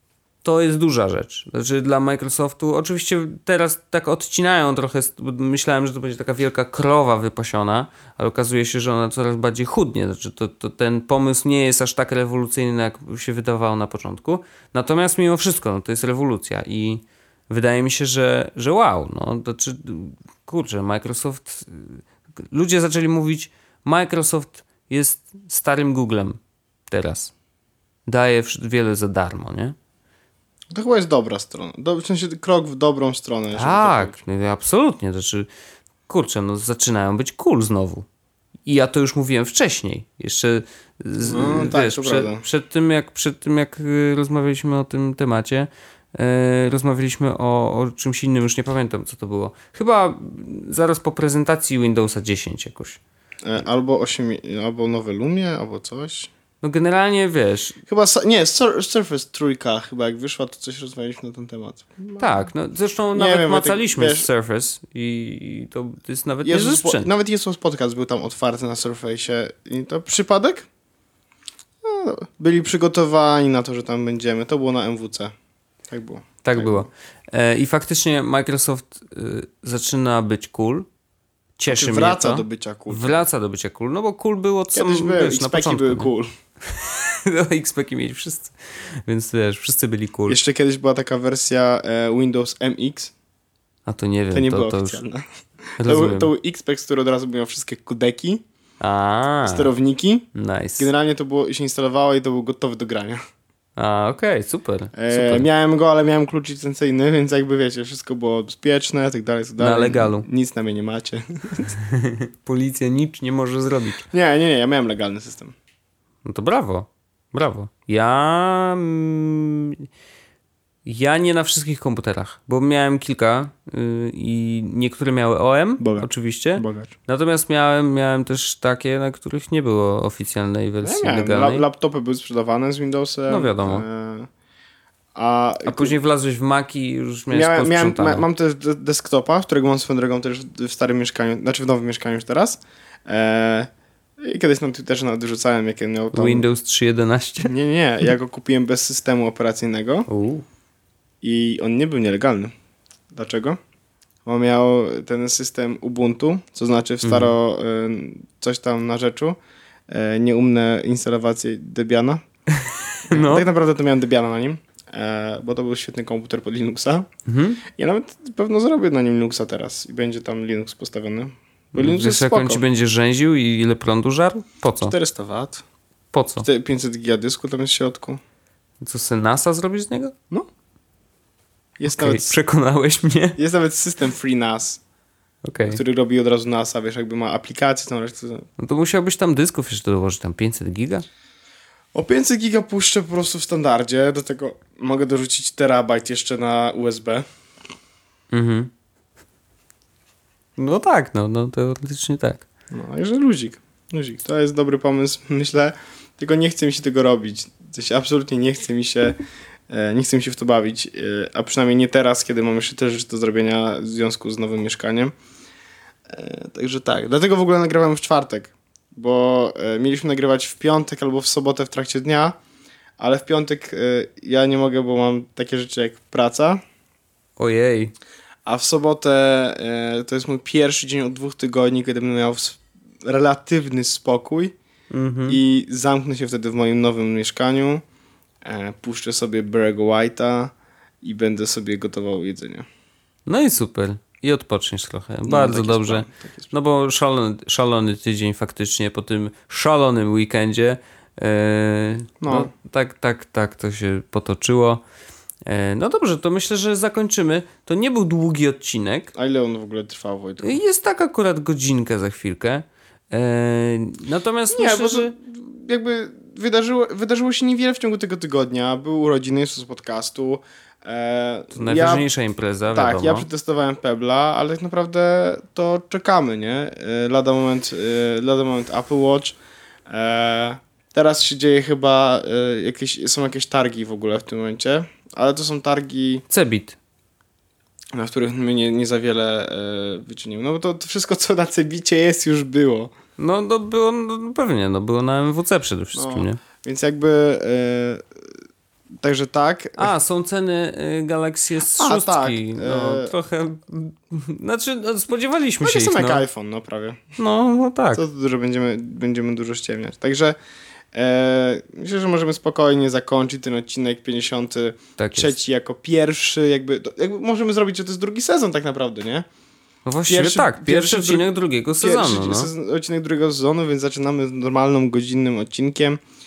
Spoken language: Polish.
to jest duża rzecz. Znaczy dla Microsoftu, oczywiście teraz tak odcinają trochę, myślałem, że to będzie taka wielka krowa wypasiona, ale okazuje się, że ona coraz bardziej chudnie. Znaczy to, to ten pomysł nie jest aż tak rewolucyjny, jak się wydawało na początku. Natomiast mimo wszystko, no, to jest rewolucja i wydaje mi się, że, że wow, no, to kurczę, Microsoft, ludzie zaczęli mówić, Microsoft jest starym Googlem teraz. Daje wiele za darmo, nie? To chyba jest dobra strona. Do, w sensie krok w dobrą stronę. Tak, tak no, absolutnie. Znaczy, kurczę, no zaczynają być cool znowu. I ja to już mówiłem wcześniej. Jeszcze z, No, tak, wiesz, to przed, przed tym, jak, przed tym, jak y, rozmawialiśmy o tym temacie, y, rozmawialiśmy o, o czymś innym, już nie pamiętam, co to było. Chyba zaraz po prezentacji Windowsa 10 jakoś. E, Albo 8, albo nowe Lumie, albo coś. No generalnie, wiesz, Chyba, nie, Sur- Surface trójka chyba jak wyszła, to coś rozmawialiśmy na ten temat. tak, no zresztą Nie nawet wiem, macaliśmy wiesz- z Surface i, i to, to jest nawet Jezus, sprzęt. nawet Jesus Podcast był tam otwarty na Surface. I to przypadek? No, byli przygotowani na to, że tam będziemy. To było na MWC. Tak było. Tak Tak było. E, I faktycznie Microsoft y, zaczyna być cool. Cieszy Czy mnie wraca to. do bycia cool. Wraca do bycia cool, no bo cool było od Kiedyś sam, były, wiesz, na początku. były nie? cool. No, XP-ki mieli wszyscy. Więc wiesz, wszyscy byli cool. Jeszcze kiedyś była taka wersja e, Windows MX. A to nie wiem, To nie to, była to już oficjalna. To był, rozumiem. to był XP, który od razu miał wszystkie kudeki, A, sterowniki. nice. Generalnie to było, się instalowało i to był gotowy do grania. A, okej, super. E, super. miałem go, ale miałem klucz licencyjny, więc jakby wiecie, wszystko było bezpieczne, tak dalej, tak dalej. legalu. Nic na mnie nie macie. Policja nic nie może zrobić. Nie, nie, nie, ja miałem legalny system. No to brawo. Brawo. Ja. mm, Ja nie na wszystkich komputerach, bo miałem kilka y, i niektóre miały OM, Boga. oczywiście. Bogacz. Natomiast miałem, miałem też takie, na których nie było oficjalnej Ja wersji miałem. legalnej. La, laptopy były sprzedawane z Windowsem. No wiadomo. E, a, A później wlazłeś w Mac i już miałeś miałem, miałem, ma, mam też de- desktopa, którego mam swoją drogą też w starym mieszkaniu, znaczy w nowym mieszkaniu już teraz. E, I kiedyś na Twitterze nawet wyrzucałem, jakie miał tam... Windows 3.11. Nie, nie, ja go kupiłem bez systemu operacyjnego Uuu. i on nie był nielegalny. Dlaczego? On miał ten system Ubuntu, co znaczy w staro y, coś tam na rzeczu, y, nieumne instalacje Debiana. No. Tak naprawdę to miałem Debiana na nim, e, bo to był świetny komputer pod Linuxa. Mhm. Ja nawet pewno zrobię na nim Linuxa teraz i będzie tam Linux postawiony. Linux Wiesz, jak on ci będzie rzęził i ile prądu żarł? Po co? 400 W, Po co? 500 giga dysku tam jest w środku. Co se NASA zrobić z niego? Jest, Okej, nawet, Przekonałeś mnie. jest nawet system FreeNAS, Okej. który robi od razu NASA, wiesz, jakby ma aplikację, tą resztę. No to musiałbyś tam dysków jeszcze dołożyć, tam 500 giga? O 500 giga puszczę po prostu w standardzie, do tego mogę dorzucić terabajt jeszcze na USB. Mhm. No tak, no, no teoretycznie tak. No, także luzik. Luzik. To jest dobry pomysł, myślę. Tylko nie chce mi się tego robić. Sensie absolutnie nie chce mi się, e, nie chce mi się w to bawić. E, a przynajmniej nie teraz, kiedy mam jeszcze też rzeczy do zrobienia w związku z nowym mieszkaniem. E, także tak. Dlatego w ogóle nagrywam w czwartek. Bo mieliśmy nagrywać w piątek albo w sobotę w trakcie dnia. Ale w piątek ja nie mogę, bo mam takie rzeczy jak praca. Ojej. A w sobotę e, to jest mój pierwszy dzień od dwóch tygodni, kiedy będę miał relatywny spokój Mhm. i zamknę się wtedy w moim nowym mieszkaniu, e, puszczę sobie Barry'ego White'a i będę sobie gotował jedzenie. No i super. I odpoczniesz trochę. No, Bardzo taki dobrze. plan, No bo szalony, szalony tydzień faktycznie po tym szalonym weekendzie. E, no. No. tak, tak, tak to się potoczyło. E, no dobrze, to myślę, że zakończymy. To nie był długi odcinek. A ile on w ogóle trwał, Wojtku? Jest tak akurat godzinkę za chwilkę. E, natomiast Nie, myślę, że... jakby wydarzyło, wydarzyło się niewiele w ciągu tego tygodnia. Był urodziny z podcastu. E, To najważniejsza impreza, Tak, wiadomo. ja przetestowałem Pebla, ale tak naprawdę to czekamy, nie? Lada moment, lada moment Apple Watch. E, Teraz się dzieje chyba, jakieś, są jakieś targi w ogóle w tym momencie, ale to są targi, Cebit. na których my nie, nie za wiele e, wyczynimy. No bo to, to wszystko, co na Cebicie jest, już było. No, no było, no, pewnie, no było na MWC przede wszystkim, No. nie? Więc jakby, e, także tak. A, są ceny y, Galaxy S6. A, tak, No, e- trochę. Znaczy, no, spodziewaliśmy No się ich. są jak No. iPhone, no prawie. no, no tak. Tu dużo będziemy, będziemy dużo ściemniać. Także e, myślę, że możemy spokojnie zakończyć ten odcinek 53 tak jako pierwszy, jakby, jakby możemy zrobić, że to jest drugi sezon tak naprawdę, nie? No właściwie pierwszy- tak, pierwszy, pierwszy, odcinek drugiego sezonu. Pierwszy No. sezon, odcinek drugiego sezonu, więc zaczynamy z normalnym, godzinnym odcinkiem.